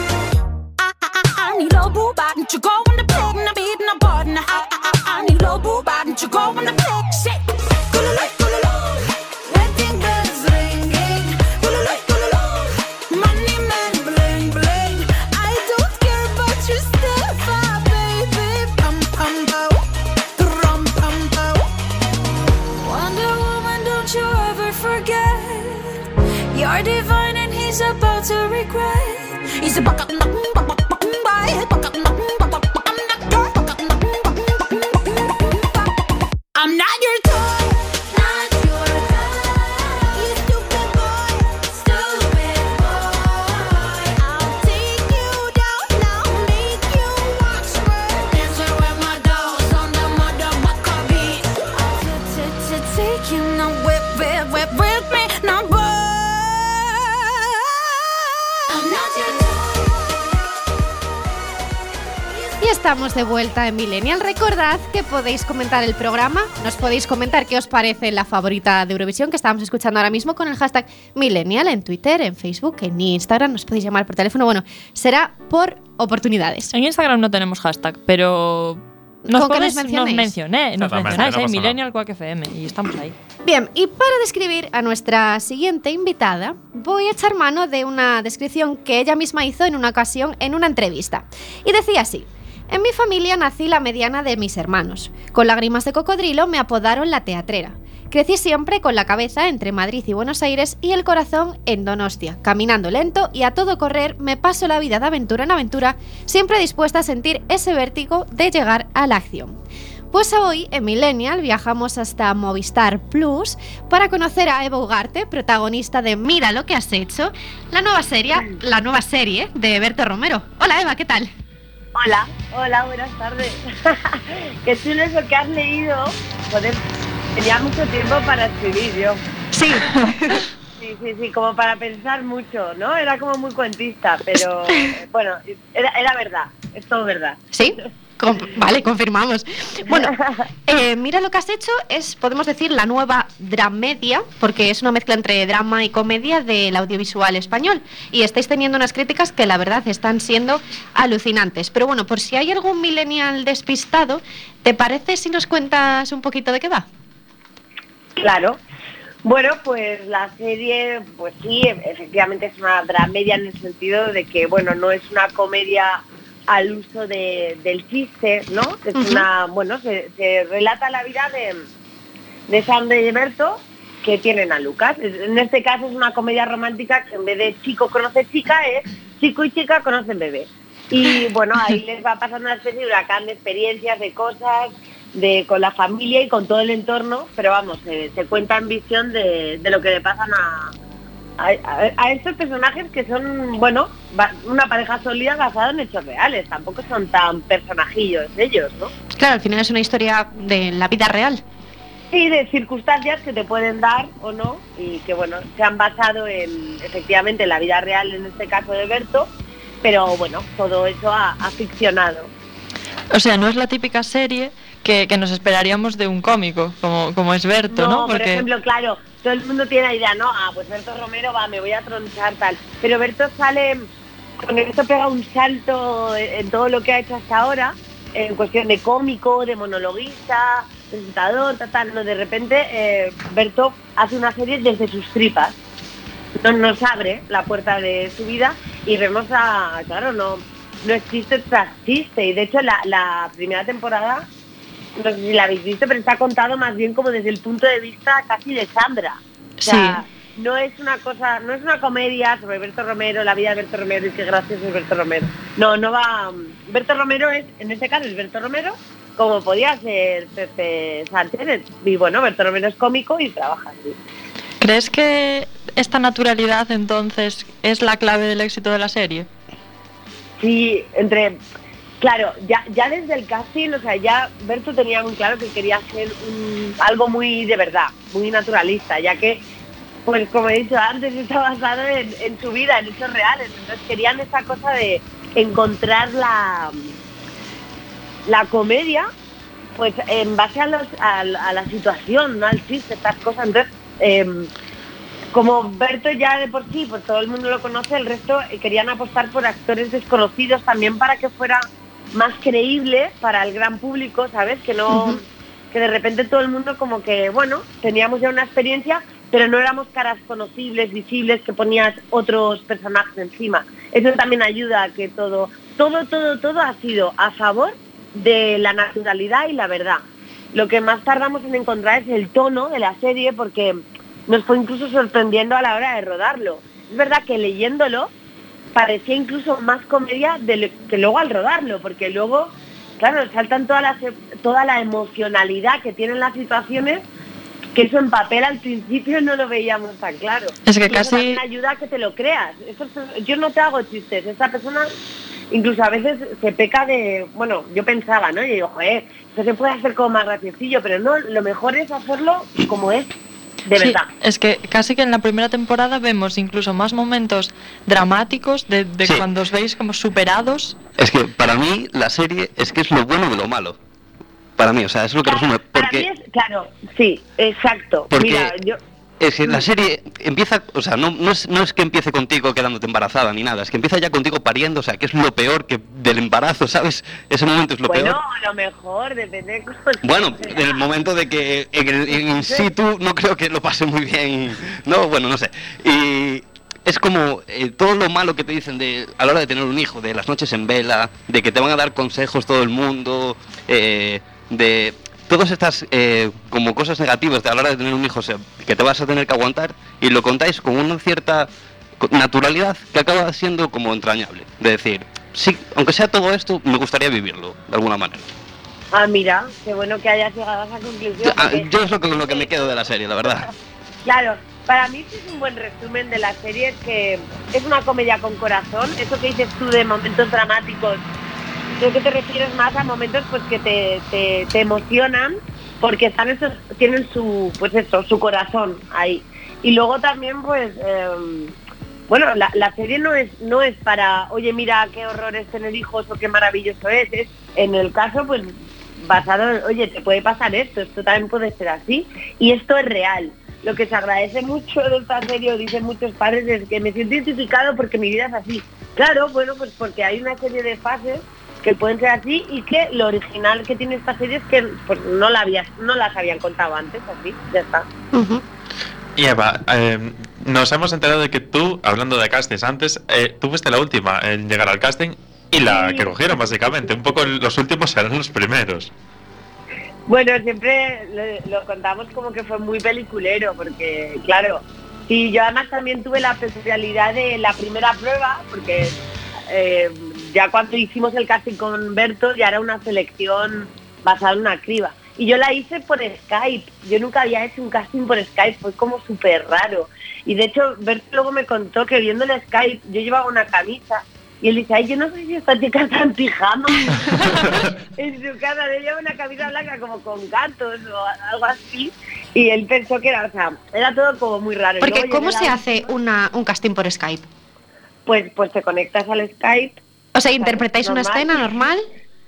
I need a boo bot and you go on the plug and I'm eating a bud and I, I, I, I need a boo bot and you go on the plug shit. Gululu, gululu, wedding bells ringing. Gululu, gululu, money man bling bling. I don't care about your stuff, ah, baby. Pum pum bow, drum pum bow. Wonder Woman, don't you ever forget You're divine and he's about to regret He's a buck- buck- buck- buck- buck- buck- buck- buck- buck- buck- I'm not your buck- buck- buck- buck- buck- I'm not your toy Not your toy You stupid boy Stupid boy I'll take you down Now make you watch me Dancing with my dolls on the motherfucker beat Taking a whip, whip, whip with me now, boy. I'm not your Y estamos de vuelta en Millennial. Recordad que podéis comentar el programa, nos podéis comentar qué os parece la favorita de Eurovisión que estábamos escuchando ahora mismo con el hashtag Millennial en Twitter, en Facebook, en Instagram. Nos podéis llamar por teléfono. Bueno, será por oportunidades. En Instagram no tenemos hashtag, pero nos, Con que podéis- nos mencionéis. nos mencioné- nos Totalmente, mencionáis, Pues no ¿eh? pasa nada. Millennial Quack FM, y estamos ahí. Bien, y para describir a nuestra siguiente invitada, voy a echar mano de una descripción que ella misma hizo en una ocasión en una entrevista. Y decía así. En mi familia nací la mediana de mis hermanos. Con lágrimas de cocodrilo me apodaron la teatrera. Crecí siempre con la cabeza entre Madrid y Buenos Aires y el corazón en Donostia, caminando lento y a todo correr me paso la vida de aventura en aventura, siempre dispuesta a sentir ese vértigo de llegar a la acción. Pues hoy, en Millennial, viajamos hasta Movistar Plus para conocer a Eva Ugarte, protagonista de Mira lo que has hecho, la nueva serie, la nueva serie de Berto Romero. Hola Eva, ¿qué tal? Hola, hola, buenas tardes. Qué chulo es lo que has leído. Joder, tenía mucho tiempo para escribir yo. Sí, Sí, sí, sí, como para pensar mucho, ¿no? Era como muy cuentista, pero eh, bueno, era, era verdad, es todo verdad. sí. Com- vale, confirmamos. Bueno, eh, mira lo que has hecho, es, podemos decir, la nueva dramedia, porque es una mezcla entre drama y comedia del audiovisual español. Y estáis teniendo unas críticas que la verdad están siendo alucinantes. Pero bueno, por si hay algún millennial despistado, ¿te parece si nos cuentas un poquito de qué va? Claro. Bueno, pues la serie, pues sí, e- efectivamente es una dramedia en el sentido de que, bueno, no es una comedia al uso de- del chiste, ¿no? Que Es Ujú. una, bueno, se, se relata la vida de, de Sandra y Berto que tienen a Lucas. Es- En este caso es una comedia romántica que en vez de chico conoce chica es chico y chica conocen bebé. Y bueno, ahí les va pasando una especie de huracán de experiencias, de cosas, de con la familia y con todo el entorno, pero vamos, se, se cuenta en visión de, de lo que le pasan a, a, a- a estos personajes que son, bueno, ba- una pareja sólida basada en hechos reales, tampoco son tan personajillos ellos, ¿no? Claro, al final es una historia de la vida real. Sí, de circunstancias que te pueden dar o no y que bueno, se han basado en efectivamente en la vida real, en este caso de Berto, pero bueno, todo eso ha, ha ficcionado. O sea, no es la típica serie que, que nos esperaríamos de un cómico, como, como es Berto, ¿no? por ejemplo, claro, todo el mundo tiene la idea, ¿no? Ah, pues Berto Romero va, me voy a tronchar tal. Pero Berto sale, con esto pega un salto en en todo lo que ha hecho hasta ahora, en cuestión de cómico, de monologuista, presentador, tal, tal. No, de repente eh, Berto hace una serie desde sus tripas. No, nos abre la puerta de su vida y vemos a, claro, no, no existe tras chiste. Y de hecho la, la primera temporada no sé si la habéis visto, pero está contado más bien como desde el punto de vista casi de Sandra. O sea, no es una cosa, no es una comedia sobre Berto Romero, la vida de Berto Romero y qué gracioso es Berto Romero. No, no va. Berto Romero es, en este caso es Berto Romero, como podía ser Pepe Sánchez. Y bueno, Berto Romero es cómico y trabaja así. ¿Crees que esta naturalidad entonces es la clave del éxito de la serie? Sí, entre. Claro, ya, ya desde el casting, o sea, ya Berto tenía muy claro que quería hacer un- algo muy de verdad, muy naturalista, ya que, pues como he dicho antes, está basado en, en su vida, en hechos reales. Entonces querían esa cosa de encontrar la, la comedia, pues en base a, los- a, a la situación, no al chiste, estas cosas. Entonces, em, como Berto ya de por sí, pues todo el mundo lo conoce, el resto eh, querían apostar por actores desconocidos también para que fuera más creíble para el gran público, ¿sabes? Que no, que de repente todo el mundo como que, bueno, teníamos ya una experiencia, pero no éramos caras conocibles, visibles, que ponías otros personajes encima. Eso también ayuda a que todo, todo, todo, todo ha sido a favor de la naturalidad y la verdad. Lo que más tardamos en encontrar es el tono de la serie porque nos fue incluso sorprendiendo a la hora de rodarlo. Es verdad que leyéndolo parecía incluso más comedia de lo- que luego al rodarlo, porque luego, claro, saltan toda la, toda la emocionalidad que tienen las situaciones, que eso en papel al principio no lo veíamos tan claro. Es que Y eso casi- también ayuda a que te lo creas. Esto es- yo no te hago chistes, esta persona incluso a veces se peca de, bueno, yo pensaba, ¿no? Yo digo, joder, esto se puede hacer como más graciosillo, pero no, lo mejor es hacerlo como es, de Sí, verdad. Es que casi que en la primera temporada vemos incluso más momentos dramáticos de, de Sí. cuando os veis como superados. Es que para mí la serie es que es lo bueno de lo malo. Para mí, o sea, es lo que resume. Para Porque mí es- claro, sí, exacto. Porque- Mira, yo, Es que la serie empieza, o sea, no, no, es, no es que empiece contigo quedándote embarazada ni nada, es que empieza ya contigo pariendo, o sea, que es lo peor que del embarazo, ¿sabes? Ese momento es lo bueno, peor. a lo mejor, depende de cómo- Bueno, en el momento de que en, el- en in situ no creo que lo pase muy bien, no, bueno, no sé. Y es como eh, todo lo malo que te dicen de, a la hora de tener un hijo, de las noches en vela, de que te van a dar consejos todo el mundo, eh, de todas estas eh, como cosas negativas de a la hora de tener un hijo, o sea, que te vas a tener que aguantar y lo contáis con una cierta co- naturalidad que acaba siendo como entrañable, de decir, sí, aunque sea todo esto, me gustaría vivirlo de alguna manera. Ah, mira, qué bueno que hayas llegado a esa conclusión. Ah, porque- Yo es lo que, lo que me quedo de la serie, la verdad. Claro, para mí sí es un buen resumen de la serie, es que es una comedia con corazón, eso que dices tú de momentos dramáticos, creo que te refieres más a momentos pues que te, te- te emocionan porque están esos, tienen su pues eso, su corazón ahí. Y luego también pues eh, bueno, la, la serie no es, no es para, oye, mira qué horror es tener hijos o qué maravilloso es, es en el caso, pues, basado en, oye, te puede pasar esto, esto también puede ser así, y esto es real. Lo que se agradece mucho de esta serie, o dicen muchos padres, es que me siento identificado porque mi vida es así. Claro, bueno, pues porque hay una serie de fases que pueden ser así y que lo original que tiene esta serie es que pues, no, la había, no las habían contado antes, así, ya está. Y Eva, eh, nos hemos enterado de que tú, hablando de castings antes, eh, tú fuiste la última en llegar al casting y la Sí. que cogieron, básicamente. Un poco los últimos serán los primeros. Bueno, siempre lo, lo contamos como que fue muy peliculero, porque claro, y yo además también tuve la peculiaridad de la primera prueba, porque eh, ya cuando hicimos el casting con Berto ya era una selección basada en una criba. Y yo la hice por Skype, yo nunca había hecho un casting por Skype, fue como súper raro. Y de hecho Berto luego me contó que viendo el Skype yo llevaba una camisa y él dice, ay, yo no sé si esta chica está en pijama. en su cara, le lleva una camisa blanca como con gatos o algo así. Y él pensó que era, o sea, era todo como muy raro. Y Porque luego ¿cómo llegué se a- hace una, un casting por Skype? Pues, pues te conectas al Skype O sea, interpretáis una normal. escena normal.